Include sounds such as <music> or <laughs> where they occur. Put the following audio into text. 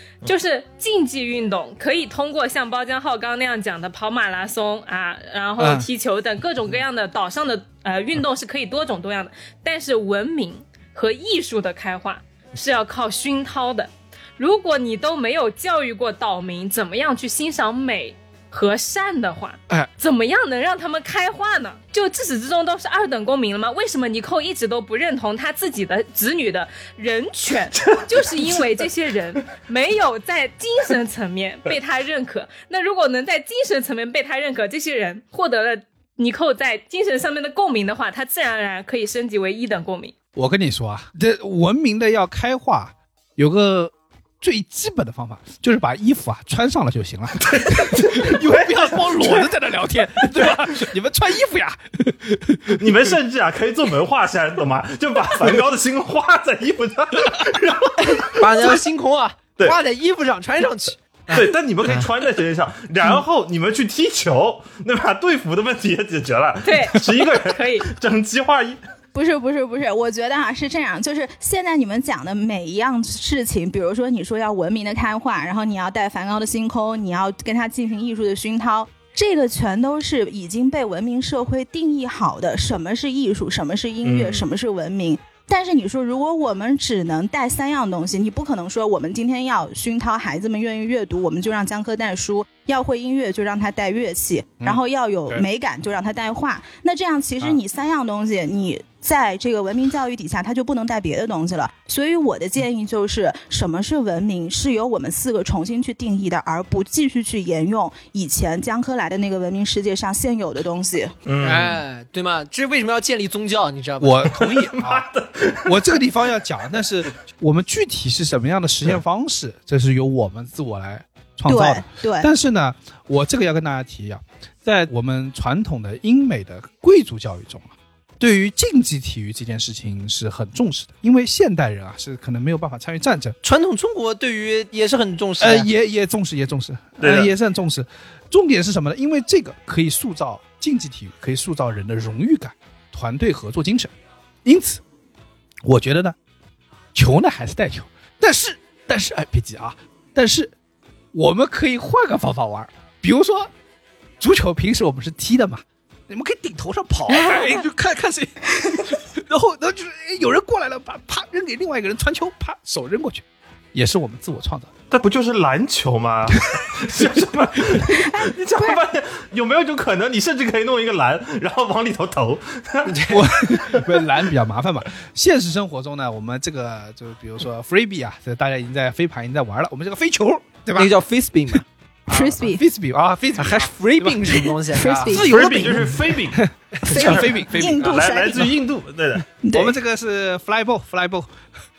就是竞技运动可以通过像包江浩刚那样讲的跑马拉松啊，然后嗯踢球等各种各样的岛上的呃运动是可以多种多样的，但是文明和艺术的开化是要靠熏陶的。如果你都没有教育过岛民怎么样去欣赏美和善的话，哎怎么样能让他们开化呢？就至始至终都是二等公民了吗？为什么尼寇一直都不认同他自己的子女的人 <laughs> 权？就是因为这些人没有在精神层面被他认可。那如果能在精神层面被他认可，这些人获得了尼寇在精神上面的共鸣的话，他自然而然可以升级为一等公民。我跟你说啊，这文明的要开化，有个最基本的方法，就是把衣服啊穿上了就 <laughs> 行了。你们不要光裸着在那聊天， <laughs> 对吧？你们穿衣服 <laughs> 呀。你们甚至啊可以做文化衫，懂吗？就把梵高的星画在衣服上， <laughs> 然后把那个星空啊 <laughs> 对挂在衣服上穿上去。对，但你们可以穿在身上，然后你们去踢球，对吧？队服的问题也解决了，对十一个人 <laughs> 可以整齐划一，不是不是不是，我觉得啊是这样，就是现在你们讲的每一样事情，比如说你说要文明的开化，然后你要带梵高的星空，你要跟他进行艺术的熏陶，这个全都是已经被文明社会定义好的，什么是艺术，什么是音乐，嗯什么是文明。但是你说，如果我们只能带三样东西，你不可能说我们今天要熏陶孩子们愿意阅读，我们就让江科带书；要会音乐就让他带乐器，然后要有对美感就让他带画。那这样其实啊你三样东西，你在这个文明教育底下，他就不能带别的东西了。所以我的建议就是，什么是文明，是由我们四个重新去定义的，而不继续去沿用以前江科来的那个文明世界上现有的东西。嗯，哎，对吗？这为什么要建立宗教？你知道吧？我同意啊，我这个地方要讲，但是我们具体是什么样的实现方式，这是由我们自我来创造对的。对，但是呢，我这个要跟大家提一下，在我们传统的英美的贵族教育中啊，对于竞技体育这件事情是很重视的，因为现代人啊是可能没有办法参与战争，传统中国对于也是很重视的。呃，也也重视，也重视，对的呃，也是很重视。重点是什么呢？因为这个可以塑造竞技体育，可以塑造人的荣誉感、团队合作精神。因此，我觉得呢，球呢还是带球，但是但是哎，别急啊，但是我们可以换个方法玩儿，比如说足球，平时我们是踢的嘛，你们可以顶头上跑，哎，就看看谁。然后，然后就是哎有人过来了，把啪扔给另外一个人传球，啪手扔过去，也是我们自我创造的。那不就是篮 <laughs> 球吗？是什么？哎你讲了半天，有没有一种可能，你甚至可以弄一个篮，然后往里头投？我 <laughs> 不是懒比较麻烦嘛。现实生活中呢，我们这个就比如说 freebie 啊，这大家已经在飞盘已经在玩了，我们这个飞球对吧啊那个叫 face beam 嘛， frisbee ？frisbee 啊，frisbee 还是 free <laughs> beam 是什么东西啊？ <laughs> frisbee 自由饼就是飞饼， <laughs> 叫飞饼飞饼印啊。度来甩来饼自印度，<laughs> 对的，对我们这个是 fly ball fly ball。